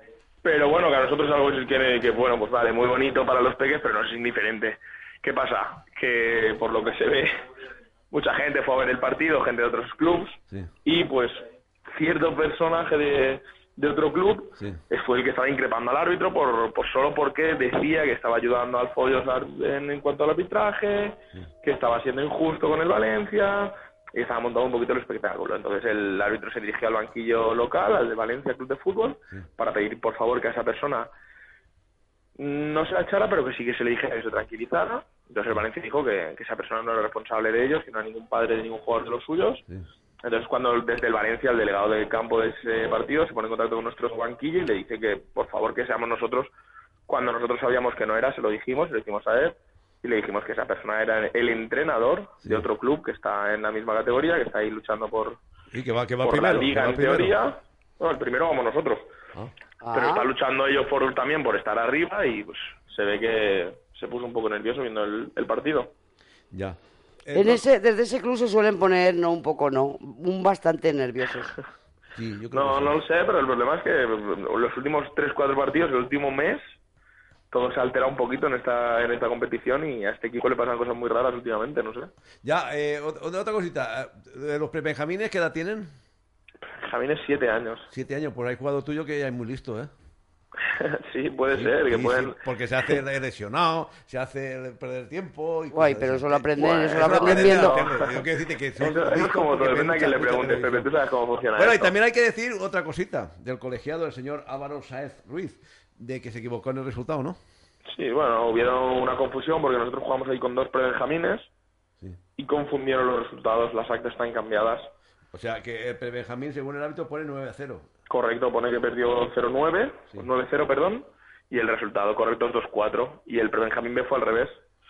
Pero bueno, que a nosotros es algo que, que, bueno, pues vale, muy bonito para los peques, pero no es indiferente. ¿Qué pasa? Que por lo que se ve, mucha gente fue a ver el partido, gente de otros clubes, Sí. y pues cierto personaje de, de otro club Sí. eh, fue el que estaba increpando al árbitro por, por solo porque decía que estaba ayudando al Follos ar- en, en cuanto al arbitraje, que estaba siendo injusto con el Valencia, y estaba montando un poquito el espectáculo. Entonces el árbitro se dirigió al banquillo local, al de Valencia Club de Fútbol, para pedir por favor que a esa persona no se la echara, pero que sí que se le dijera que se tranquilizara. Entonces el Valencia dijo que, que esa persona no era responsable de ellos, que no era ningún padre de ningún jugador de los suyos. Entonces cuando desde el Valencia el delegado del campo de ese partido se pone en contacto con nuestro banquillo y le dice que por favor que seamos nosotros, cuando nosotros sabíamos que no era, se lo dijimos, se lo dijimos a él y le dijimos que esa persona era el entrenador de otro club que está en la misma categoría, que está ahí luchando por, Y que va, que va por primero. la liga que va en primero. teoría. No, el primero vamos nosotros. Pero Ah. está luchando ellos por, también por estar arriba y pues se ve que se puso un poco nervioso viendo el, el partido. Ya. Eh, En no- ese, desde ese club se suelen poner, no un poco, no, un bastante nerviosos. sí, yo creo No, que sí. no lo sé, pero el problema es que los últimos 3-4 partidos, el último mes, todo se ha alterado un poquito en esta, en esta competición y a este equipo le pasan cosas muy raras últimamente, no sé. Ya, eh, ot- otra cosita. eh, de ¿Los prebenjamines qué edad tienen? Javín es 7 años. Siete años, por ahí jugado tuyo que ya es muy listo, ¿eh? sí, puede Sí, ser, que sí, pueden... sí, porque se hace el lesionado, se hace el perder tiempo. Y cosas Guay, de pero esas. eso lo aprenden, Bueno, eso eso lo lo aprenden aprenden viendo. a Entiende, Yo quiero decirte que son Eso es listos como porque todo, depende ven a quien le mucha- mucha preguntes, Pepe, tú televisión. sabes cómo funciona Bueno, y esto. también hay que decir otra cosita del colegiado del señor Álvaro Saez Ruiz, de que se equivocó en el resultado, ¿no? Sí, bueno, hubieron una confusión porque nosotros jugamos ahí con dos prebenjamines Sí. y confundieron los resultados, las actas están cambiadas. O sea, que el Benjamín, según el árbitro, pone 9 a 0. Correcto, pone que perdió 0-9, 9-0, perdón, y el resultado correcto es 2-4. Y el prebenjamín B fue al revés,